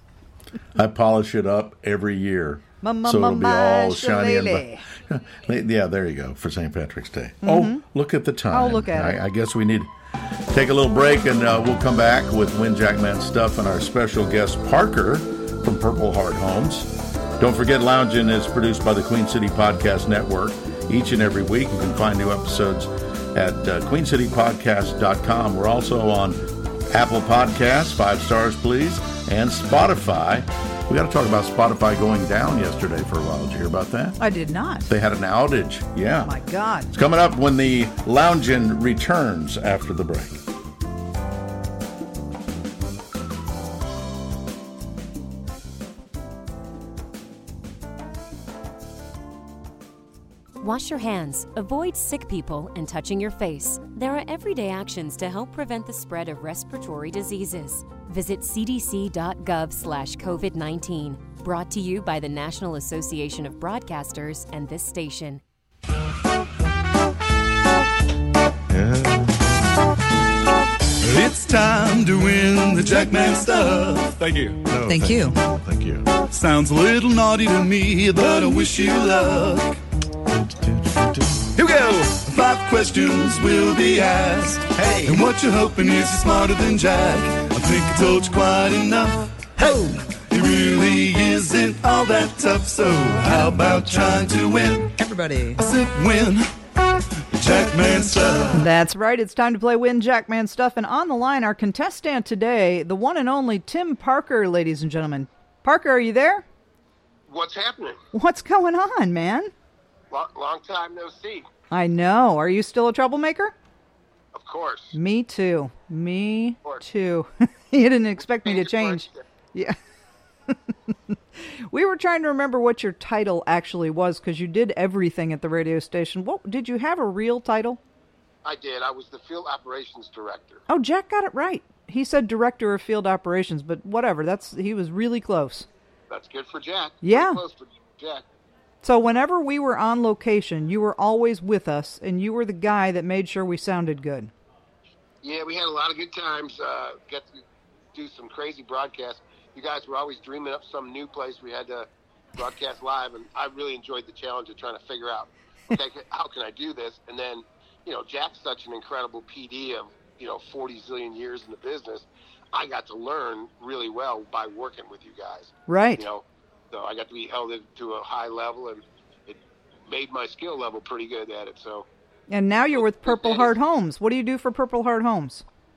I polish it up every year. My- my- so it'll my- be my all shiny and bright. Yeah, there you go for St. Patrick's Day. Oh, look at the time. Mm-hmm. look at I, it. I guess we need to take a little break and uh, we'll come back with Win Jackman stuff and our special guest Parker from Purple Heart Homes. Don't forget Loungin is produced by the Queen City Podcast Network. Each and every week you can find new episodes at uh, queencitypodcast.com. We're also on Apple Podcasts, five stars please, and Spotify. We got to talk about Spotify going down yesterday for a while. Did you hear about that? I did not. They had an outage. Yeah. Oh my God. It's coming up when the Loungin returns after the break. Wash your hands, avoid sick people, and touching your face. There are everyday actions to help prevent the spread of respiratory diseases. Visit cdc.gov slash COVID-19. Brought to you by the National Association of Broadcasters and this station. It's time to win the Jackman stuff. Uh, Thank you. Oh, No, Thank you. Thank you. Sounds a little naughty to me, but I wish you luck. Here we go. Five questions will be asked. Hey. And what you're hoping is you're smarter than Jack. I think I told you quite enough. Hey. It really isn't all that tough, so how about trying to win? Everybody. I said win. Jackman stuff. That's right. It's time to play Win Jackman stuff. And on the line, our contestant today, the one and only Tim Parker, ladies and gentlemen. Parker, are you there? What's happening? What's going on, man? Long, long time no see. I know. Are you still a troublemaker? Of course. Me too. Me course. too. you didn't expect me to Change change. your Yeah. we were trying to remember what your title actually was because you did everything at the radio station. What did you have a real title? I did. I was the field operations director. Oh, Jack got it right. He said director of field operations, but whatever. That's he was really close. That's good for Jack. Yeah. Pretty Close for Jack. So whenever we were on location, you were always with us, and you were the guy that made sure we sounded good. Yeah, we had a lot of good times. Uh, got to do some crazy broadcasts. You guys were always dreaming up some new place we had to broadcast live, and I really enjoyed the challenge of trying to figure out, okay, how can I do this? And then, you know, Jack's such an incredible PD of, you know, 40 zillion years in the business. I got to learn really well by working with you guys. Right. you know so i got to be held to a high level and it made my skill level pretty good at it so And now you're with Purple Heart Homes. What do you do for Purple Heart Homes?